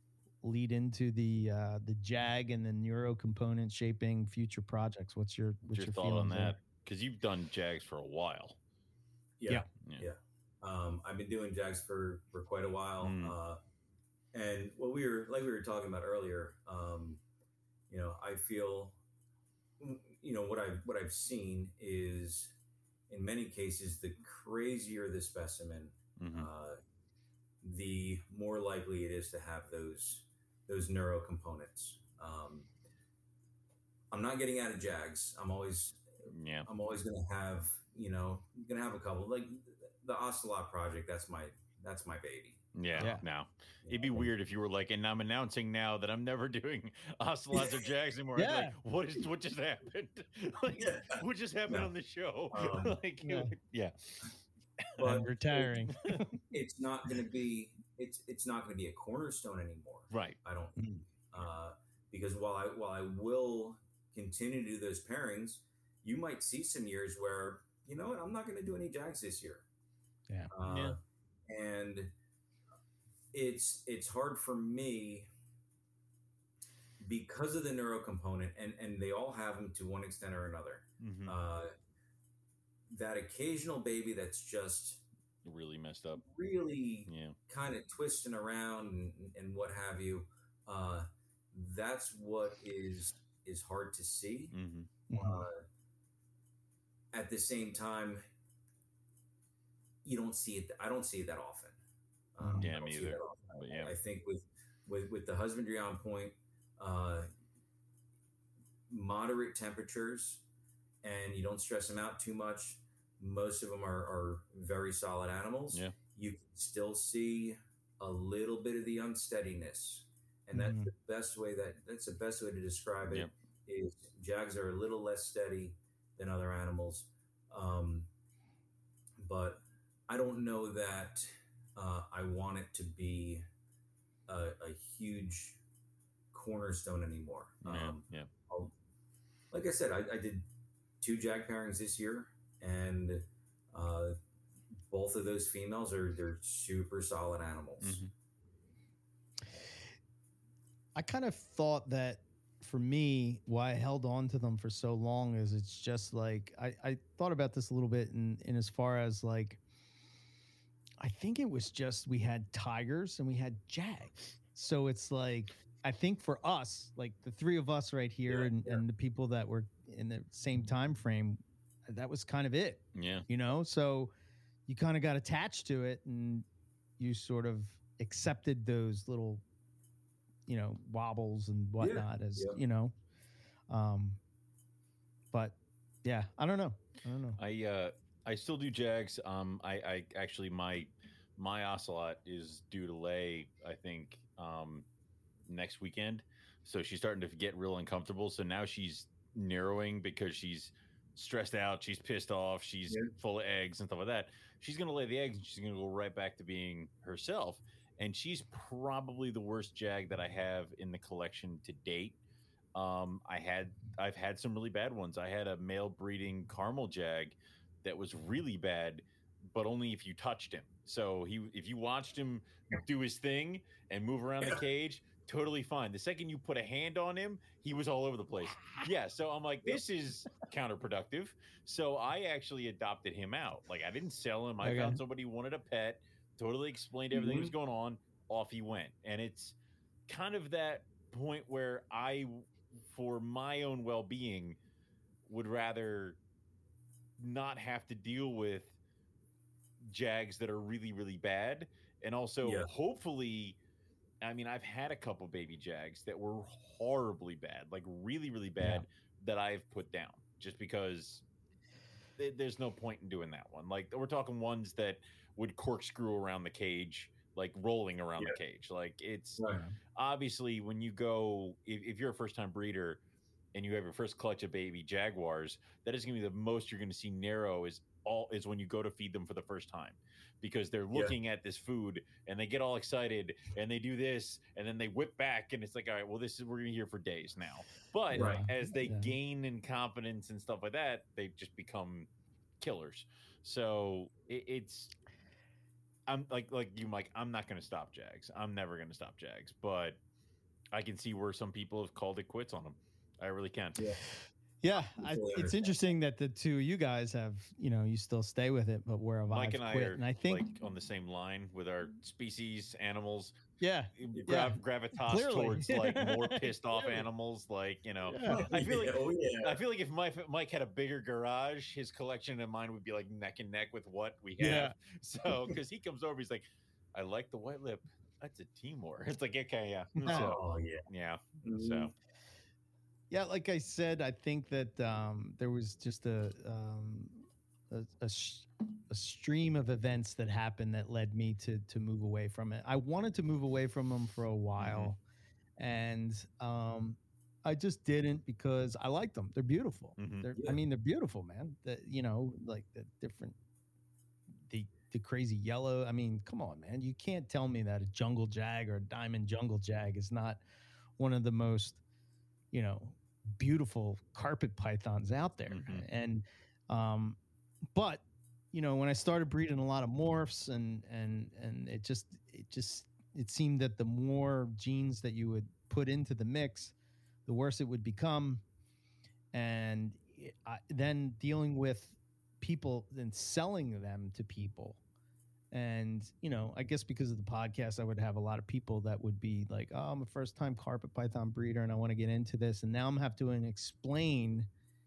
lead into the uh, the Jag and the neuro component shaping future projects. What's your what's your your, thought on that? Because you've done Jags for a while. Yeah. Yeah. Um, I've been doing Jags for for quite a while, Mm. uh, and what we were like we were talking about earlier. Um, you know, I feel, you know, what I've what I've seen is, in many cases, the crazier the specimen, Mhm. uh, the more likely it is to have those those neuro components. Um, I'm not getting out of Jags. I'm always Yeah. I'm always gonna have, you know, gonna have a couple. Like the Ocelot project, that's my that's my baby. Yeah. Yeah. No. You It'd be weird if you were like, and I'm announcing now that I'm never doing ocelots or jags anymore. Yeah. Like, what is what just happened? like, Yeah. what just happened No. on the show? Um, like, yeah. yeah. But I'm retiring. It's not gonna be it's it's not gonna be a cornerstone anymore. Right. I don't Mm. uh, because while I while I will continue to do those pairings, you might see some years where you know what I'm not going to do any jags this year. Yeah. Uh, Yeah. And it's it's hard for me because of the neuro component, and and they all have them to one extent or another. Mhm. Uh, that occasional baby that's just really messed up. really Yeah. kind of twisting around and, and what have you. Uh, that's what is is hard to see. hmm Mhm. Uh, at the same time, you don't see it. I don't see it that often. Um, Yeah, me either. But yeah. I think with with with the husbandry on point, uh, moderate temperatures, and you don't stress them out too much. Most of them are, are very solid animals. Yeah. You can still see a little bit of the unsteadiness, and that's Mhm. the best way that that's the best way to describe it. Yep. Is jags are a little less steady than other animals, um, but I don't know that uh, I want it to be a, a huge cornerstone anymore. Yeah. Um, yeah. like I said, I, I did two jag pairings this year, and uh, both of those females are they're super solid animals. Mhm. I kind of thought that for me, why I held on to them for so long is it's just like I, I thought about this a little bit in, in as far as like I think it was just we had tigers and we had jags. So it's like I think for us, like the three of us right here Yeah, and, yeah. and the people that were in the same time frame, that was kind of it Yeah. you know so you kind of got attached to it and you sort of accepted those little you know wobbles and whatnot as yeah. you know um but yeah i don't know i don't know I uh I still do Jags. Um I, I actually my my ocelot is due to lay, I think, um next weekend. So she's starting to get real uncomfortable. So now she's narrowing because she's stressed out, she's pissed off, she's Yeah. full of eggs and stuff like that. She's gonna lay the eggs and she's gonna go right back to being herself. And she's probably the worst jag that I have in the collection to date. Um, I had I've had some really bad ones. I had a male breeding caramel jag that was really bad but only if you touched him. So he, if you watched him do his thing and move around the cage, totally fine. The second you put a hand on him, he was all over the place. Yeah. So I'm like, this is counterproductive. So I actually adopted him out. Like I didn't sell him. I Okay. found somebody who wanted a pet. Totally explained everything that was mm-hmm. going on. Off he went, and it's kind of that point where I, for my own well-being, would rather not have to deal with jags that are really really bad and also Yeah. hopefully i mean i've had a couple baby jags that were horribly bad like really really bad that i've put down just because th- there's no point in doing that one like we're talking ones that would corkscrew around the cage like rolling around the cage like it's Right. obviously when you go if, if you're a first time breeder and you have your first clutch of baby jaguars that is going to be the most you're going to see narrow is all is when you go to feed them for the first time because they're Yeah. looking at this food and they get all excited and they do this and then they whip back and it's like all right well this is we're going to be here for days now but Right. as they Yeah. gain in confidence and stuff like that they just become killers so it, it's i'm like like you mike i'm not going to stop jags i'm never going to stop jags but I can see where some people have called it quits on them. I really can. Yeah. Yeah, I, it's interesting that the two of you guys have, you know, you still stay with it, but where have Mike I've and I quit? are and I think, like on the same line with our species animals. yeah, Grav- gravitas Clearly. towards like more pissed off animals. Like you know, yeah, I feel like- oh yeah. I feel like if Mike, Mike had a bigger garage, his collection and mine would be like neck and neck with what we have. Yeah. So because he comes over, he's like, "I like the white lip. That's a Timor." It's like okay, yeah, so, oh yeah. yeah. Mhm. So yeah. Like I said, I think that um, there was just a um, a, a, sh- a stream of events that happened that led me to to move away from it. I wanted to move away from them for a while, and um, I just didn't because I like them. They're beautiful. Mhm. They're, Yeah. I mean, they're beautiful, man. The, you know, like the different, the the crazy yellow. I mean, come on, man. You can't tell me that a jungle jag or a diamond jungle jag is not one of the most, you know, beautiful carpet pythons out there. Mhm. And, um, but you know, when I started breeding a lot of morphs and and and it just it just it seemed that the more genes that you would put into the mix, the worse it would become. And it, I, then dealing with people and selling them to people. And, you know, I guess because of the podcast, I would have a lot of people that would be like, oh, I'm a first time carpet python breeder and I want to get into this. And now I'm have to explain